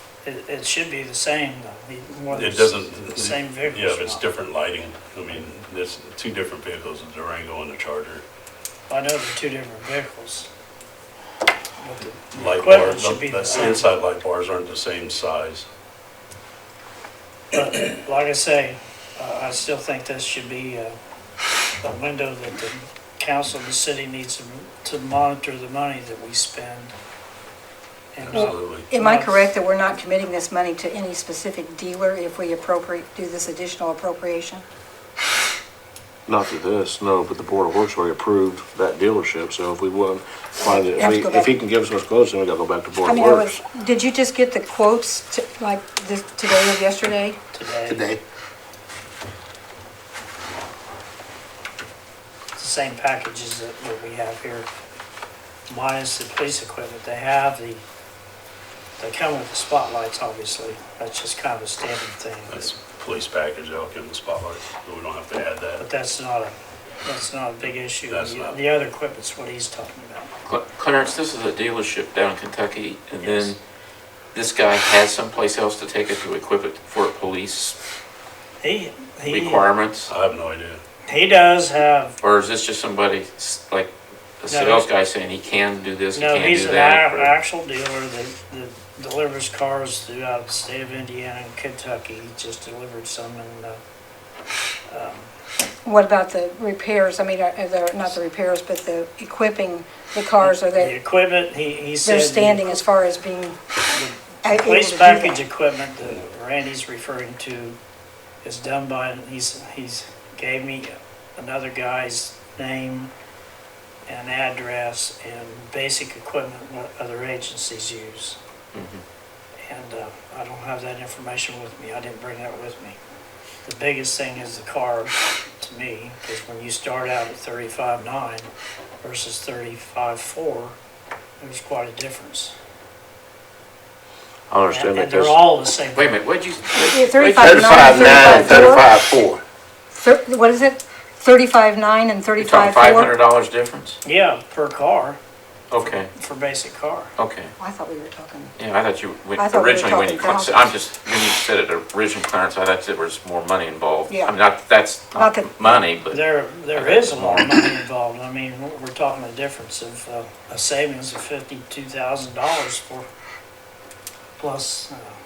It, it should be the same, though. He- whether It it's doesn't. the Same vehicles. Yeah, or it's not. different lighting. I mean, there's two different vehicles, the Durango and the Charger. I know they're two different vehicles. But the- light Equipment bars, should be the the same. inside light bars aren't the same size. But like I say, uh, I still think this should be uh, a window that the council, the city needs to- to monitor the money that we spend. And uh, Absolutely. Am I correct that we're not committing this money to any specific dealer if we appropriate, do this additional appropriation? Not through this, no, but the Board of Works already approved that dealership, so if we wouldn't find it, if Have to go we- back. if he can give us what's close, then we gotta go back to Board I of mean, I Works. was, did you just get the quotes, to- like, this- today or yesterday? today, Today, it's the same packages that that we have here, minus the police equipment. They have the, they come with the spotlights, obviously. That's just kind of a standard thing. That's police package, I'll give them the spotlight, so we don't have to add But that. that's not a, that's not a big issue. That's The- not- The other equipment's what he's talking about. Cl- Clarence, this is a dealership down in Kentucky, and Yes. then this guy has someplace else to take it to equip it for police He, he, requirements? I have no idea. he does have Or is this just somebody, s- like, a sales guy saying he can do this, he No, can he's do an that? a- or- actual dealer that, that delivers cars throughout the state of Indiana and Kentucky. He just delivered some in, uh, um, What about the repairs? I mean, are are there, not the repairs, but the equipping the cars, are the they, equipment, he, he said. they're the- standing as far as being uh, the able to Police do package that? equipment that Randy's referring to is done by, he's, he's gave me another guy's name and address and basic equipment what other agencies use. Mhm. And uh, I don't have that information with me. I didn't bring that with me. The biggest thing is the car to me, because when you start out at thirty-five nine versus thirty-five four, there's quite a difference. I And understand and that they're there's. all the same. Wait a minute, what'd you? Yeah, what'd- Thirty-five what'd you- nine, thirty-five four? four. Thir- What is it? Thirty-five nine and You're talking thirty-five five four? hundred dollars difference? Yeah, per car, Okay, for basic car. okay. Oh, I thought we were talking. Yeah, I thought you, when- I thought we were originally when talking you, cla- thousands. I'm just, when you said it, original clearance, I thought there was more money involved. Yeah. I mean, not, that's Not not that- money, but. There, there is a lot of money involved. I mean, we're- we're talking a difference of uh, a savings of fifty-two thousand dollars for, plus, uh,